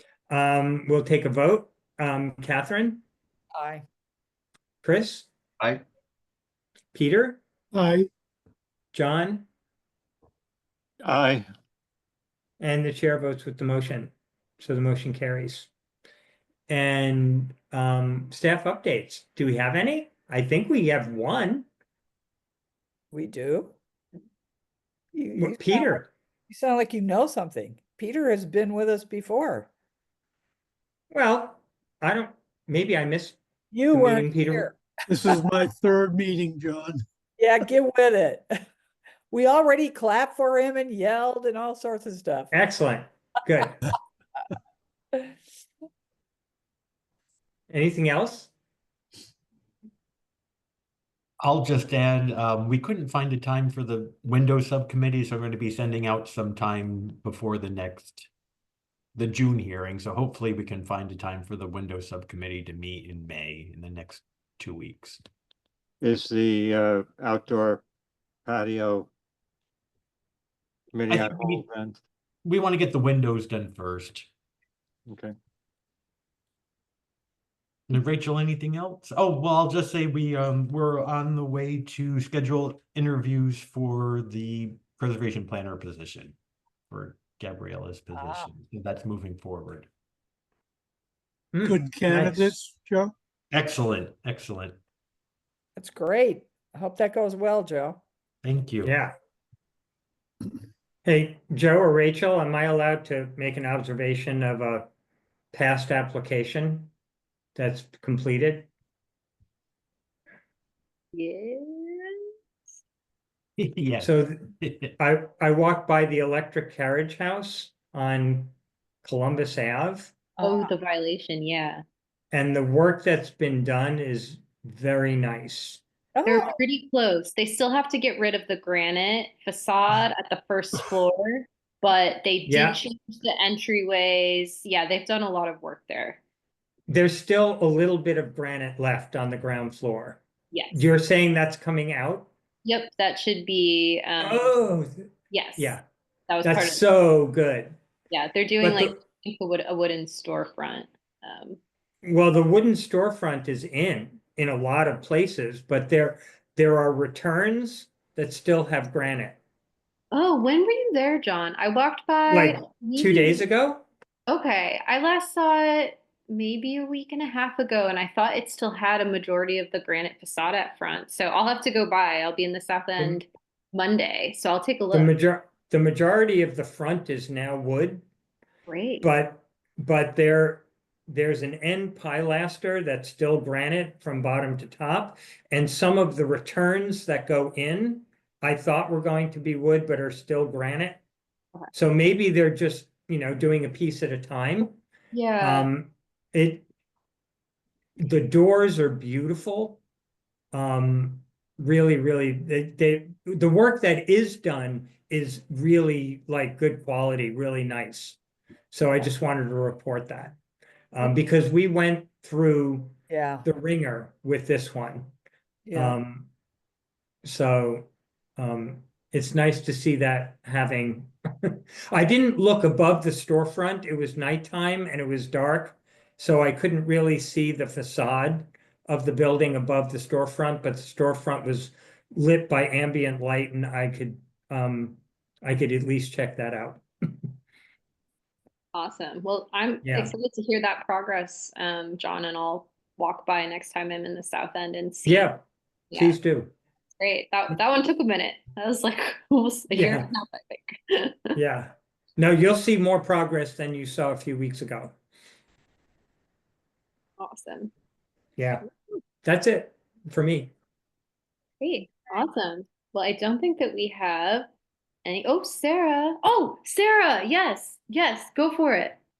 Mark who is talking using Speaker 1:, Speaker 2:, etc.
Speaker 1: Um, we'll take a vote. Um, Catherine,
Speaker 2: Aye.
Speaker 1: Chris,
Speaker 3: Aye.
Speaker 1: Peter,
Speaker 4: Aye.
Speaker 1: John,
Speaker 4: Aye.
Speaker 1: and the chair votes with the motion. So the motion carries. And, um, staff updates. Do we have any? I think we have one.
Speaker 2: We do? You- you
Speaker 1: Well,
Speaker 2: sound-
Speaker 1: Peter,
Speaker 2: You sound like you know something. Peter has been with us before.
Speaker 1: well, I don't, maybe I missed,
Speaker 2: You
Speaker 1: The
Speaker 2: weren't
Speaker 1: meeting, Peter-
Speaker 2: here.
Speaker 4: This is my third meeting, John.
Speaker 2: Yeah, get with it. We already clapped for him and yelled and all sorts of stuff.
Speaker 1: excellent. Good. Anything else?
Speaker 3: I'll just add, um, we couldn't find a time for the window subcommittee, so I'm going to be sending out some time before the next, the June hearing, so hopefully we can find a time for the window subcommittee to meet in May in the next two weeks.
Speaker 5: Is the uh outdoor patio committee
Speaker 3: I
Speaker 5: on
Speaker 3: think we
Speaker 5: hold then?
Speaker 3: We want to get the windows done first.
Speaker 5: Okay,
Speaker 3: And Rachel, anything else? Oh, well, I'll just say we, um, we're on the way to schedule interviews for the preservation planner position, for Gabriella's
Speaker 2: Ah.
Speaker 3: position. That's moving forward.
Speaker 1: Hmm,
Speaker 4: Good candidates, Joe.
Speaker 3: Excellent, excellent.
Speaker 2: That's great. I hope that goes well, Joe.
Speaker 3: Thank you.
Speaker 1: Yeah. Hey, Joe or Rachel, am I allowed to make an observation of a past application that's completed?
Speaker 6: Yeah.
Speaker 3: Yes.
Speaker 1: So th- I, I walked by the electric carriage house on Columbus Ave.
Speaker 6: Oh,
Speaker 2: Uh,
Speaker 6: the violation, yeah.
Speaker 1: And the work that's been done is very nice.
Speaker 2: oh,
Speaker 6: They're pretty close. They still have to get rid of the granite facade at the first floor, but they
Speaker 1: Yeah.
Speaker 6: did change the entryways. Yeah, they've done a lot of work there.
Speaker 1: There's still a little bit of granite left on the ground floor.
Speaker 6: Yes.
Speaker 1: You're saying that's coming out?
Speaker 6: Yep, that should be, um,
Speaker 1: Oh, th-
Speaker 6: yes.
Speaker 1: yeah,
Speaker 6: That was part
Speaker 1: that's
Speaker 6: of,
Speaker 1: so good.
Speaker 6: yeah, they're doing
Speaker 1: but
Speaker 6: like
Speaker 1: the-
Speaker 6: I think a wood, a wooden storefront. Um,
Speaker 1: Well, the wooden storefront is in, in a lot of places, but there, there are returns that still have granite.
Speaker 6: oh, when were you there, John? I walked by.
Speaker 1: Like, Two
Speaker 6: maybe-
Speaker 1: days ago,
Speaker 6: Okay, I last saw it maybe a week and a half ago, and I thought it still had a majority of the granite facade up front. So I'll have to go by. I'll be in the South End Monday, so I'll take a
Speaker 1: the
Speaker 6: look.
Speaker 1: major, the majority of the front is now wood,
Speaker 6: Great.
Speaker 1: but, but there, there's an end pilaster that's still granite from bottom to top. And some of the returns that go in, I thought were going to be wood, but are still granite.
Speaker 6: Okay.
Speaker 1: So maybe they're just, you know, doing a piece at a time.
Speaker 6: Yeah.
Speaker 1: Um, it, the doors are beautiful. Um, really, really, they, they, the work that is done is really like good quality, really nice. So I just wanted to report that. Um, because we went through
Speaker 2: yeah,
Speaker 1: the ringer with this one.
Speaker 2: yeah.
Speaker 1: Um, so, um, it's nice to see that having, I didn't look above the storefront. It was nighttime and it was dark. So I couldn't really see the facade of the building above the storefront, but the storefront was lit by ambient light and I could, um, I could at least check that out.
Speaker 6: Awesome. Well, I'm
Speaker 1: Yeah.
Speaker 6: excited to hear that progress, um, John, and I'll walk by next time I'm in the South End and see.
Speaker 1: Yeah,
Speaker 6: Yeah,
Speaker 1: please do.
Speaker 6: great. That that one took a minute. That was like almost a year and a
Speaker 1: Yeah.
Speaker 6: half, I think.
Speaker 1: Yeah. No, you'll see more progress than you saw a few weeks ago.
Speaker 6: Awesome.
Speaker 1: Yeah. That's it for me.
Speaker 6: Great, awesome. Well, I don't think that we have any. Oh, Sarah. Oh, Sarah. Yes, yes. Go for it.